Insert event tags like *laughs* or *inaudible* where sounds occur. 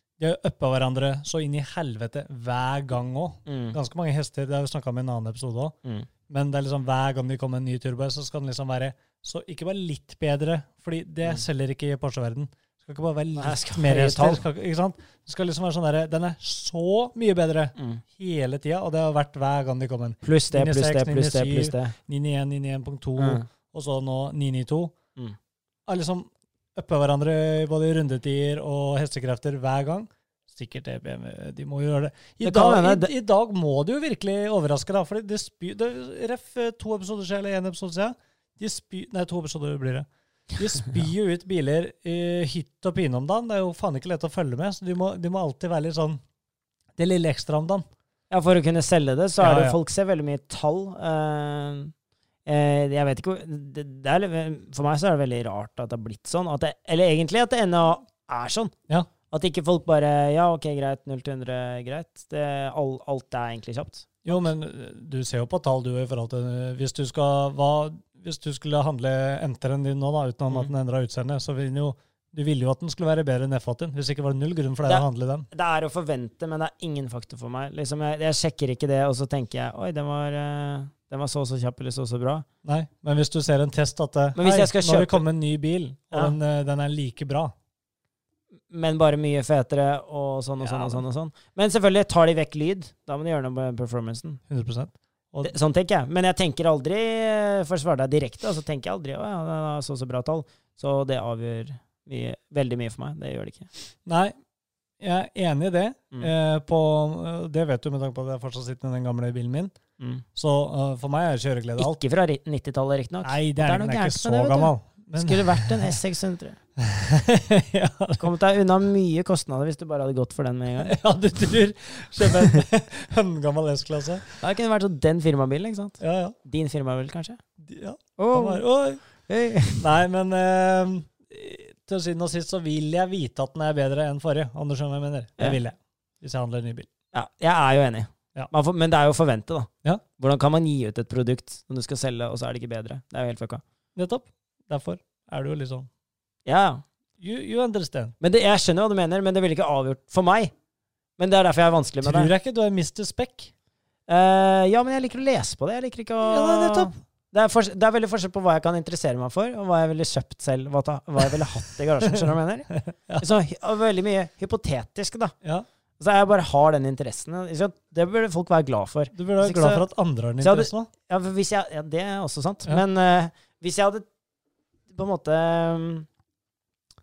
De har uppa hverandre så inn i helvete hver gang òg. Mm. Ganske mange hester. Det har vi snakka om i en annen episode òg. Mm. Men det er liksom hver gang de kommer med en ny turbo, så skal den liksom være så ikke bare litt bedre, fordi det Mm. selger ikke i Porsche-verden. Skal ikke bare være litt Nei, skal være mer i hester. tall. Skal, ikke- ikke sant? Det skal liksom være sånn derre Den er så mye bedre Mm. hele tida, og det har vært hver gang de kommer en Pluss det, Linje pluss det, seks, linje pluss det. pluss det. 991, 991.2, Mm. og så nå 992. Mm. Er liksom uppa hverandre i både rundetider og hestekrefter hver gang. Sikkert det BMW, de må jo gjøre det. I, Det dag, kan hende, i, I dag må det jo virkelig overraske, da. For de spyr det, Ref eh, to episoder siden, eller én episode siden. De spyr, nei, to episoder blir det. De spyr jo ut biler i hytt og pine om dagen. Det er jo faen ikke lett å følge med, så de må, de må alltid være litt sånn Det lille ekstra om dagen. Ja, for å kunne selge det, så Ja, er det ja. folk ser veldig mye tall. Eh, eh, jeg vet ikke hvor det, det er, litt- For meg så er det veldig rart at det har blitt sånn. At det, eller egentlig at det ennå er sånn. Ja. At ikke folk bare Ja, OK, greit. 0 til 100, greit. Det, all, alt er egentlig kjapt. Jo, men eh, du ser jo på tall, du, i forhold til eh, Hvis du, skal, hva, hvis du skulle handle enteren din nå, da, utenom at Mhm. den endra utseende, så vil den jo du ville jo at den skulle være bedre enn F-80. Hvis ikke var det null grunn for deg Det- å handle den. Det er å forvente, men det er ingen faktor for meg. Liksom, jeg, jeg sjekker ikke det, og så tenker jeg Oi, den var, eh, den var så og så kjapp, eller så og så bra. Nei, Men hvis du ser en test at det, Men hvis hei, jeg skal nå har det kjøpe- kommet en ny bil, og Ja. den, eh, den er like bra Men bare mye fetere, og sånn og sånn Ja, og sånn. og sånn. Men selvfølgelig tar de vekk lyd. Da må de gjøre noe med performancen. 100 Og- Det- Sånn tenker jeg. Men jeg tenker aldri, eh, for å svare deg direkte, altså tenker jeg aldri å ja, den har så og så bra tall. Så det avgjør mye, veldig mye for meg. Det gjør det ikke. Nei, jeg er enig i det. Mm. Eh, på, eh, det vet du med tanke på at jeg fortsatt sitter i den gamle bilen min. Mm. Så eh, for meg er kjøreglede alt. Ikke fra ri- 90-tallet, riktignok. Nei, det Det er er, noe den er gærent ikke så med det, vet du. gammel. Det Men, Skulle vært en S600. *laughs* ja, Kommet deg unna mye kostnader hvis du bare hadde gått for den med en gang. *laughs* Ja, du tror. Kjøpe en *laughs* høngammal S-klasse. Det kunne vært sånn den firmabilen, ikke sant? Ja, ja. Din firmabil, kanskje? De- ja. han Oh. var- Oi. Hey. Nei, men eh, til siden og sist så vil jeg vite at den er bedre enn forrige. Om du skjønner hva jeg mener. Det Ja. vil jeg. Hvis jeg handler en ny bil. Ja, jeg er jo enig. Ja. Man får, men det er jo å forvente, da. Ja. Hvordan kan man gi ut et produkt som du skal selge, og så er det ikke bedre? Det er jo helt fucka. Nettopp. Derfor er du jo liksom Ja, ja. You, you understand. Men det, jeg skjønner hva du mener, men det ville ikke avgjort for meg. Men det er derfor jeg er vanskelig med Tror det. jeg ikke du er Mr. Speck. Eh, ja, men jeg liker å lese på det. Jeg liker ikke å Ja, nei, nettopp. det, er fors- det er veldig forskjell på hva jeg kan interessere meg for, og hva jeg ville kjøpt selv, hva, ta, hva jeg ville hatt i garasjen. Skjønner du hva jeg *laughs* mener? Så, hy- og veldig mye hypotetisk, da. Ja, Så jeg bare har den interessen. Så Det burde folk være glad for. Du burde være Hvis ikke glad så- for at andre har den Så hadde- interessen òg. Ja, for hvis jeg, ja, det er også sant. Ja. Men eh, hvis jeg hadde på en måte um,